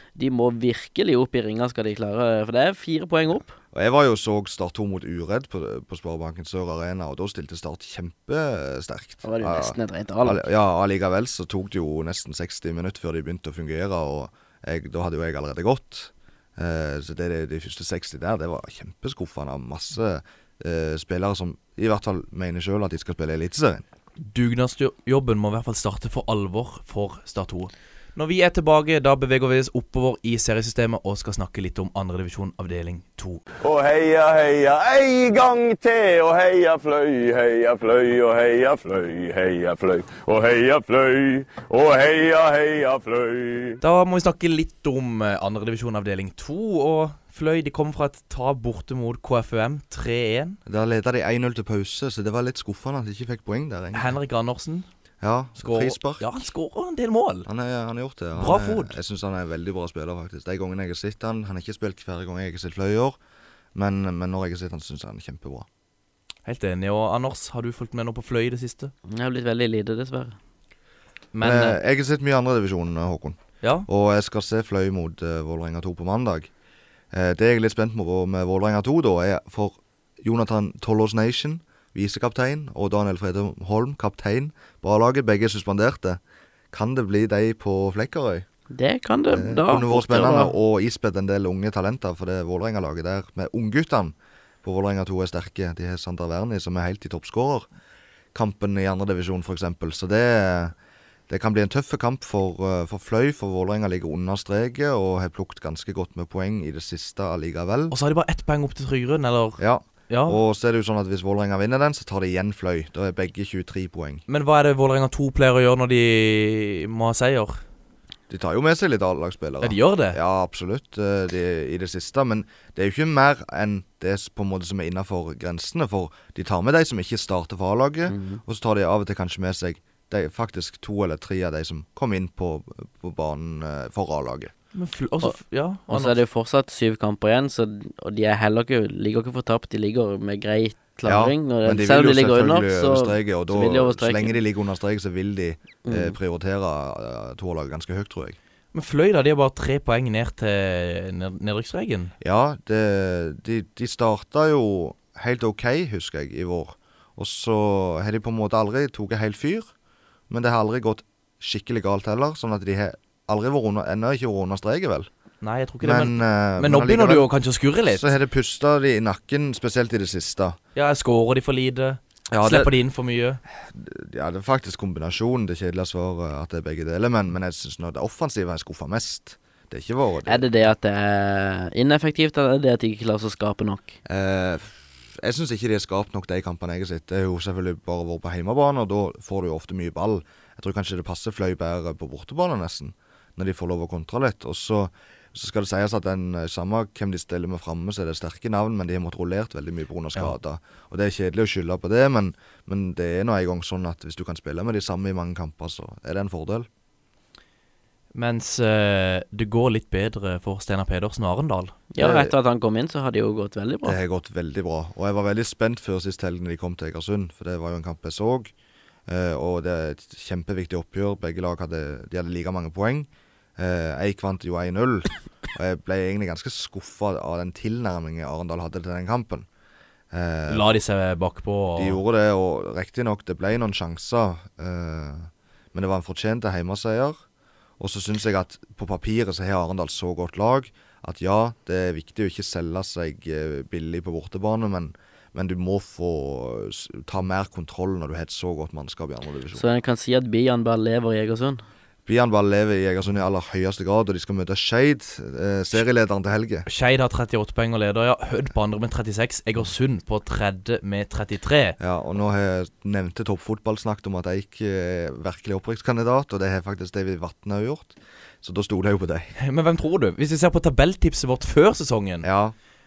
de må virkelig opp i ringa, skal de klare. For det er fire poeng opp. Og Jeg var jo og så Start 2 mot Uredd på, på Sparebanken Sør Arena, og da stilte Start kjempesterkt. Da var det jo Ja, nesten et rent drall. Alli- Ja, allikevel så tok det jo nesten 60 minutter før de begynte å fungere, og jeg, da hadde jo jeg allerede gått. Eh, så det, det, de første 60 der, det var kjempeskuffende. av Masse eh, spillere som i hvert fall mener sjøl at de skal spille i Eliteserien. Dugnadsjobben må i hvert fall starte for alvor for Start 2. Når vi er tilbake, da beveger vi oss oppover i seriesystemet og skal snakke litt om andredivisjon avdeling 2. Og heia, heia, ei gang til. Og heia fløy, heia fløy, og heia fløy, heia fløy. Og heia fløy, og heia, heia fløy. Da må vi snakke litt om eh, andredivisjon avdeling 2. Og Fløy de kom fra et tap borte mot KFUM 3-1. Der leda de 1-0 til pause, så det var litt skuffende at de ikke fikk poeng der. egentlig. Henrik Andersen Ja, skårer- frispark. Ja, han skårer en del mål. Han, er, han har gjort det. Han Bra er- fot. Jeg syns han er en veldig bra spiller, faktisk. De gangene jeg har sett han, Han har ikke spilt hver gang jeg har sett Fløy i år, men, men når jeg har sett han, syns jeg han er kjempebra. Helt enig. Og Anders, har du fulgt med nå på Fløy i det siste? Det har blitt veldig lite, dessverre. Men eh, eh, jeg har sett mye i andredivisjon, Håkon. ja, Og jeg skal se Fløy mot eh, Vålerenga 2 på mandag. Eh, det jeg er litt spent på med Vålerenga 2, da, er for Jonathan Tollås Nation, visekaptein, og Daniel Fredum Holm, kaptein på A-laget. Begge er suspenderte. Kan det bli de på Flekkerøy? Det kan det Det da. Eh, kunne vært fort gjøre. spennende og ispedd en del unge talenter for det Vålerenga-laget der. Med ungguttene på Vålerenga 2 er sterke. De har Sander Wernie som er helt i toppskårerkampen i andredivisjon f.eks. Så det, det kan bli en tøff kamp for, eh, for Fløy, for Vålerenga ligger under streket og har plukket ganske godt med poeng i det siste allikevel. Og så har de bare ett poeng opp til Trygrun, eller? Ja, Ja. og så er det jo sånn at hvis Vålerenga vinner den, så tar de igjen Fløy. Da er begge 23 poeng. Men hva er det Vålerenga 2 pleier å gjøre når de må ha seier? De tar jo med seg litt Ja, A-lagsspillere. de gjør det. Ja, absolutt. eh, Det, I det siste. Men det er jo ikke mer enn det s- på en måte som er innafor grensene. For de tar med de som ikke starter for A-laget, Mhm. og så tar de av og til kanskje med seg de, faktisk to eller tre av de som kom inn på, på banen eh, for A-laget. Men fl også, f- ja, altså, Og så er det jo fortsatt syv kamper igjen, så, og de er heller ikke, ligger ikke fortapt. De ligger med grei klaring. og men de selv vil om jo de ligger under, selvfølgelig så, over streket, og da, så vil de Mhm. over så streken. lenge de ligger under streket, så vil de eh, prioritere eh, to-A-laget ganske høyt, tror jeg. Men Fløy da, de er bare tre poeng ned til ned nedrykksstreken. Ja, det, de, de starta jo helt OK, husker jeg, i vår. Og så har de på en måte aldri tatt helt fyr. Men det har aldri gått skikkelig galt heller. Sånn at de har aldri vært under, ennå ikke vært under streket, vel. Nei, jeg tror ikke det. Men, Men, eh, men nå begynner allikevel du jo kanskje å skurre litt. Så har det pusta de i nakken, spesielt i det siste. Ja, jeg scorer de for lite. Ja, det- Slipper de inn for mye. Ja, det er faktisk kombinasjonen. Det kjedelige svaret at det er begge deler. Men, men jeg syns det offensive er skuffa mest. Det er ikke våre Er det det at det er ineffektivt, eller er det det at de ikke klarer å skape nok? Eh, f- jeg syns ikke de har skapt nok de kampene jeg har sett. Det har jo selvfølgelig bare vært på hjemmebane, og da får du jo ofte mye ball. Jeg tror kanskje det passer Fløy bedre på bortebane, nesten, når de får lov å kontra litt. Og så, så skal det sies at den eh, samme hvem de stiller med framme, så er det sterke navn, men de har måttet rullert veldig mye pga. skader. Og det er kjedelig å skylde på det, men, men det er nå en gang sånn at hvis du kan spille med de samme i mange kamper, så er det en fordel. Mens eh, det går litt bedre for Steinar Pedersen og Arendal. Ja, Det- etter at han kom inn, så har det jo gått veldig bra. Det har gått veldig bra. Og jeg var veldig spent før sist helg når de kom til Egersund, for det var jo en kamp jeg så. Eh, og det er et kjempeviktig oppgjør. Begge lag hadde, de hadde like mange poeng. Eh, Eik vant jo 1-0, og jeg ble egentlig ganske skuffa av den tilnærmingen Arendal hadde til den kampen. Eh, La de seg bakpå og de gjorde det, og riktignok det ble noen sjanser, eh, men det var en fortjent hjemmeseier. Og så syns jeg at på papiret så har Arendal så godt lag at ja, det er viktig å ikke selge seg eh, billig på bortebane, men, men du må få s- ta mer kontroll når du har et så godt mannskap i andredivisjon. Så en kan si at Bian bare lever i Egersund. Bianball lever i Egersund i aller høyeste grad, og de skal møte Skeid, eh, serielederen til helga. Skeid har 38 poeng og leder, ja. Hødd på andre med 36. Egersund på tredje med 33. Ja, og nå har nevnte toppfotball snakket om at Eik er virkelig opprykkskandidat, og det har faktisk David Vatne òg gjort, så da stoler jeg jo på deg. Men hvem tror du? Hvis vi ser på tabelltipset vårt før sesongen, Ja.